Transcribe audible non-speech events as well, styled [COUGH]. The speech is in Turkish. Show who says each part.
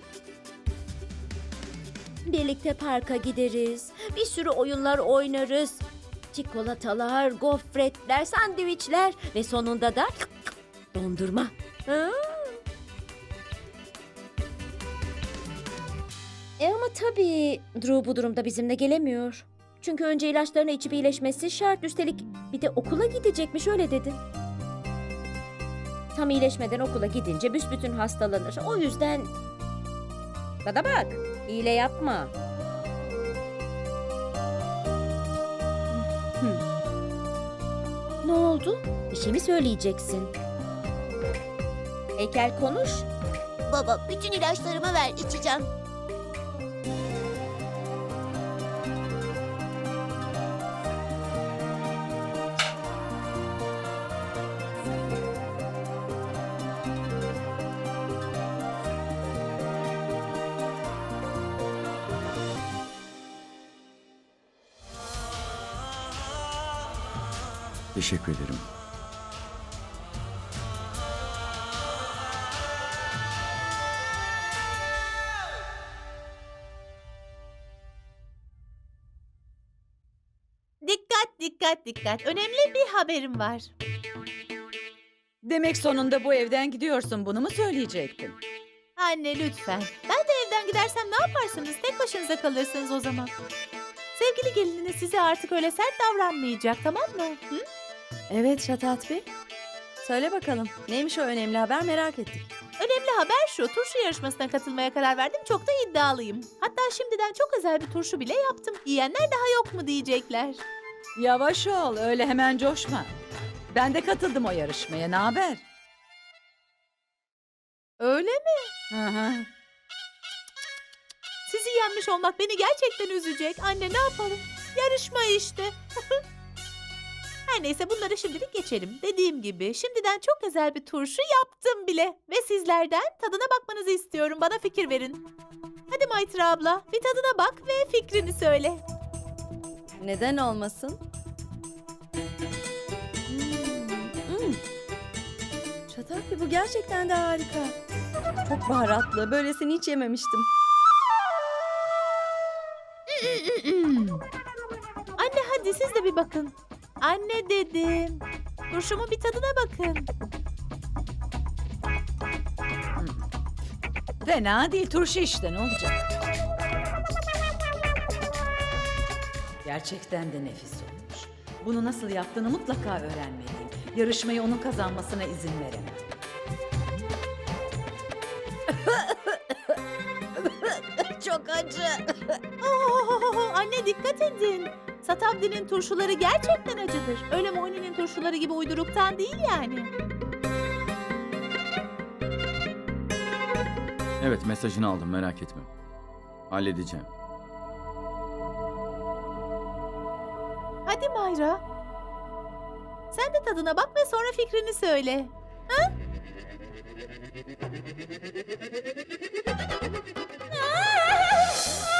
Speaker 1: Birlikte parka gideriz. Bir sürü oyunlar oynarız. Çikolatalar, gofretler, sandviçler ve sonunda da dondurma. Hı? E ama tabii Drew bu durumda bizimle gelemiyor. Çünkü önce ilaçlarını içip iyileşmesi şart. Üstelik bir de okula gidecekmiş öyle dedi. Tam iyileşmeden okula gidince büsbütün hastalanır. O yüzden... Bana bak, hile yapma. Oldu? Bir şey mi söyleyeceksin? Heykel konuş.
Speaker 2: Baba bütün ilaçlarımı ver içeceğim.
Speaker 3: Teşekkür ederim.
Speaker 4: Dikkat dikkat dikkat. Önemli bir haberim var.
Speaker 5: Demek sonunda bu evden gidiyorsun. Bunu mu söyleyecektin?
Speaker 4: Anne lütfen. Ben de evden gidersem ne yaparsınız? Tek başınıza kalırsınız o zaman. Sevgili gelininiz size artık öyle sert davranmayacak tamam mı? Hı?
Speaker 6: Evet Şatatbi. Söyle bakalım. Neymiş o önemli haber merak ettik.
Speaker 4: Önemli haber şu. Turşu yarışmasına katılmaya karar verdim. Çok da iddialıyım. Hatta şimdiden çok özel bir turşu bile yaptım. Yiyenler daha yok mu diyecekler.
Speaker 5: Yavaş ol. Öyle hemen coşma. Ben de katıldım o yarışmaya. Ne haber?
Speaker 4: Öyle mi?
Speaker 5: Hı.
Speaker 4: Sizi yenmiş olmak beni gerçekten üzecek. Anne ne yapalım? Yarışma işte. [LAUGHS] Her neyse bunları şimdilik geçelim. Dediğim gibi şimdiden çok özel bir turşu yaptım bile. Ve sizlerden tadına bakmanızı istiyorum. Bana fikir verin. Hadi Maytra abla bir tadına bak ve fikrini söyle.
Speaker 6: Neden olmasın? Hmm, hmm. Şatatbi bu gerçekten de harika. Çok baharatlı. Böylesini hiç yememiştim.
Speaker 4: Anne hadi siz de bir bakın. Anne dedim. Turşumun bir tadına bakın.
Speaker 5: Fena değil turşu işte ne olacak? Gerçekten de nefis olmuş. Bunu nasıl yaptığını mutlaka öğrenmeliyim. Yarışmayı onun kazanmasına izin veremem. [LAUGHS]
Speaker 6: Çok acı. [LAUGHS]
Speaker 4: Oo, anne dikkat edin. Satabdi'nin turşuları gerçekten acıdır. Öyle Moini'nin turşuları gibi uyduruktan değil yani.
Speaker 3: Evet mesajını aldım merak etme. Halledeceğim.
Speaker 4: Hadi Mayra. Sen de tadına bak ve sonra fikrini söyle. [LAUGHS]